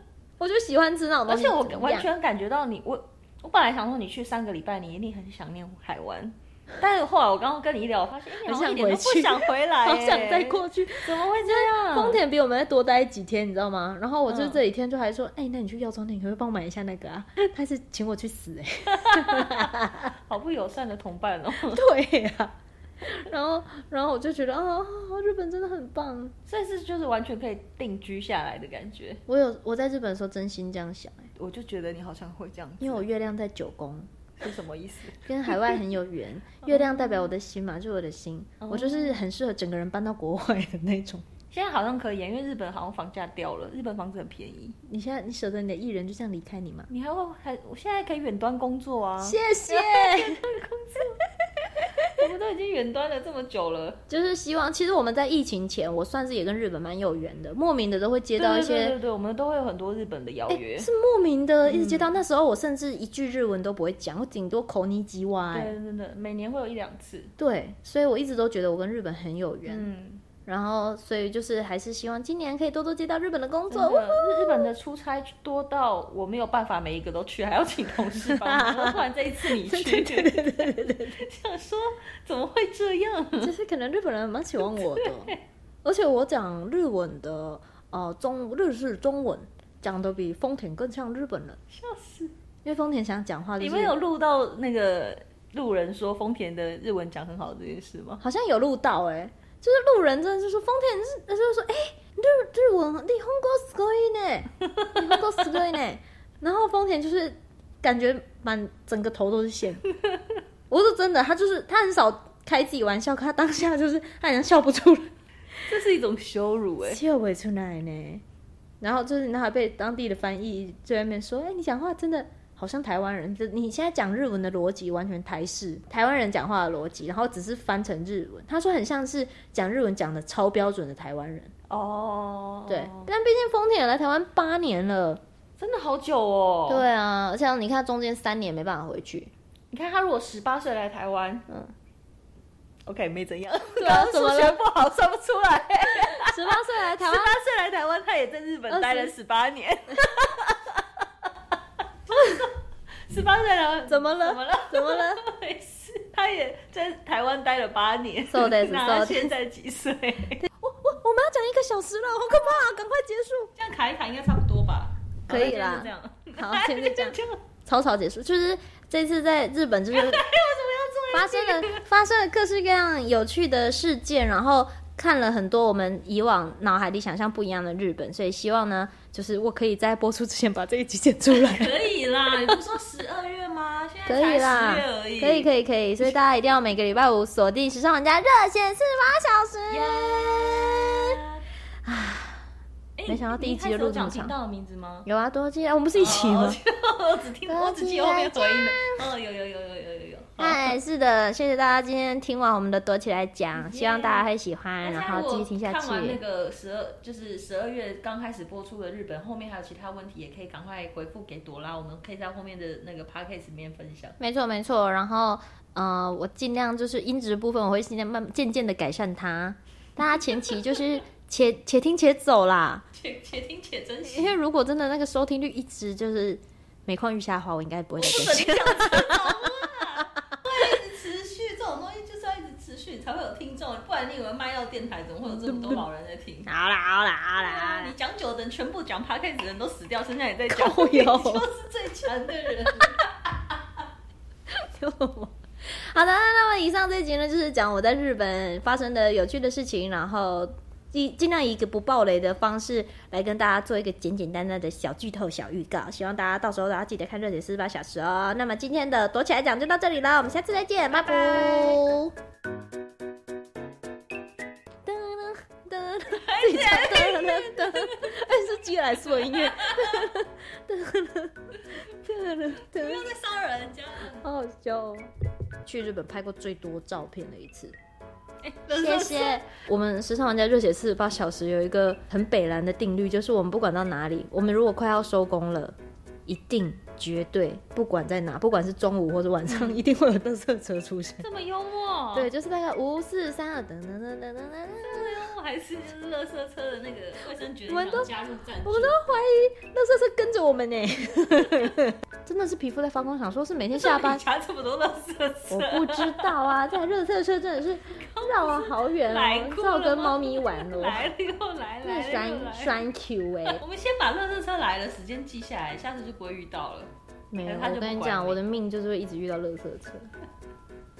我就喜欢吃那种而东西，且我怎么完样全感觉到你，我我本来想说你去三个礼拜，你一定很想念海湾，但是后来我刚刚跟你一聊，我发现哎你好像一点都不很想想回回来，好想再，过去。怎么会这样？丰田比我们再多待几天，你知道吗？然后我就嗯这几天就还说，哎、那你去药妆店可不可以帮我买一下那个啊？他是请我去死哎、好不友善的同伴哦。 对呀、然后然后我就觉得啊、日本真的很棒。所以是就是完全可以定居下来的感觉。我有我在日本的时候真心这样想哎、我就觉得你好像会这样子，因为我月亮在九宫，是什么意思？跟海外很有 缘。月亮代表我的心嘛，就是我的心，我就是很适合整个人搬到国外的那种。现在好像可以，因为日本好像房价掉了，日本房子很便宜。你现在你舍得你的艺人就这样离开你吗？你还会还，我现在可以远端工作 啊！谢谢。我们都已经远端了这么久了， 就是希望，其实我们在疫情前，我算是也跟日本蛮有缘的，莫名的都会接对到一对些，对对对，我们都会有很多日本的邀约。是莫名的一直接嗯到。那时候我甚至一句日文都不会讲，我顶多口尼基哇、对欸。对对对，每年会有一两次。对，所以我一直都觉得我跟日本很有缘，嗯，然后所以就是还是希望今年可以多多接到日本的工真作。的呜日日本的出差多到我没有办法每一个都去，还要请同事帮忙。然后突然这一次你去， 对对对对对，想说怎么会这 样？就是可能日本人蛮喜欢 我的，而且我讲日文的，呃，中日式中文讲的比丰田更像日本人，笑死！因为丰田想讲话、就是，你们有录到那个路人说丰田的日文讲很好这件事吗？好像有录到哎、就是路人真的就说丰田是，就是说哎、日日文你红国すごい呢，你红国すごい呢。然后丰田就是感觉满整个头都是线，我是真的，他就是他很少开自己玩笑，可他当下就是他好像笑不出来，这是一种羞辱哎、笑不出来呢。然后就是他还被当地的翻译就在那边说，哎、你讲话真的。好像台湾人，就你现在讲日文的逻辑完全台式，台湾人讲话的逻辑，然后只是翻成日文。他说很像是讲日文讲的超标准的台湾人，哦，对。但毕竟丰田也来台湾八年了，真的好久哦。，对啊，像你看中间三年没办法回去，你看他如果十八岁来台湾，嗯嗯，OK 没怎样，对啊 刚刚怎么数了学不好算不出来、十八岁来台十湾八岁来台湾，他也在日本待了十八年。 十八岁来台湾怎么了怎么了？怎么了？ 没事，他也在台湾待了八年。 So this, so 那他 this 现在几岁？我 我我们要讲一个小时了，好可怕、啊赶快结束。这样卡一卡应该差不多吧？可以啦好那今天好，先就就这样。，这样就这样。草草结束。就是这次在日本， 就是为发什生么要做？了发生了各式各样有趣的事件，然后看了很多我们以往脑海里想象不一样的日本，所以希望呢，就是我可以在播出之前把这一集剪出来。 可以啦，你不是说十二月吗？现可在以才啦十月而已。，可以可以可以，所以大家一定要每个礼拜五锁定时尚玩家热线四十八小时。哎没想到第一集就录这么长你开始有讲频道的名字吗？有啊，多记啊，我们不是一起吗？哦我只听， 我只记得后面回音的。哦，有有有有有有有。哎、是的，谢谢大家今天听完我们的躲起来讲，希望大家会喜欢，然后继续听下看完那去。个十二，就是十二月刚开始播出的日本，后面还有其他问题，也可以赶快回复给朵拉，我们可以在后面的那个 podcast 里面分享。没错没错，然后呃，我尽量就是音质部分，我会尽量慢渐渐的改善它。大家前期就是 且且听且走啦， 且且听且珍惜 因。为如果真的那个收听率一直就是每况愈下的话，我应该不会再不更准新。你讲这种话，对，一直持续这种东西就是要一直持续，你才会有听众，不然你以为卖药电台怎么会有这么多老人在 听？好啦好啦好啦好啊！啦你，讲久的人全部讲 p o d c a s 的人都死掉，剩下你在讲，靠 你腰就是最强的人。好的，那么以上这一集呢，就是讲我在日本发生的有趣的事情，然后。以尽量以一个不暴雷的方式来跟大家做一个简简单单的小剧透、小预告，希望大家到时候大家记得看《热点四十八小时》哦。那么今天的躲起来讲就到这里了，我们下次再见，拜拜。噔噔噔，自己唱噔噔噔，哎，是居来说音乐， 噔噔噔不噔，要再骚扰人家了。好好笑哦！去日本拍过最多照片的一次。哎谢。谢。我们时尚玩家热血四十八小时有一个很北蓝的定律，就是我们不管到哪里，我们如果快要收工了，一定绝对不管在哪，不管是中午或者晚上，一定会有垃圾车出现。这么幽默，对，，就是大概五四三二等等等等等等，幽默还是垃圾车的那个卫生局的我们都想加入战我们都怀疑垃圾车跟着我们呢。 真的是皮肤在发光，想说是每天下班。加这么多垃圾我车，不知道啊，在热车车真的是绕了好远来哦，过绕了跟吗猫咪玩哦，来了又来，真的来了又栓来。栓 Q 哎、我们先把垃圾车来的时间记下来，下次就不会遇到了。没有，可是他就我跟不你管讲，你我的命就是会一直遇到垃圾车，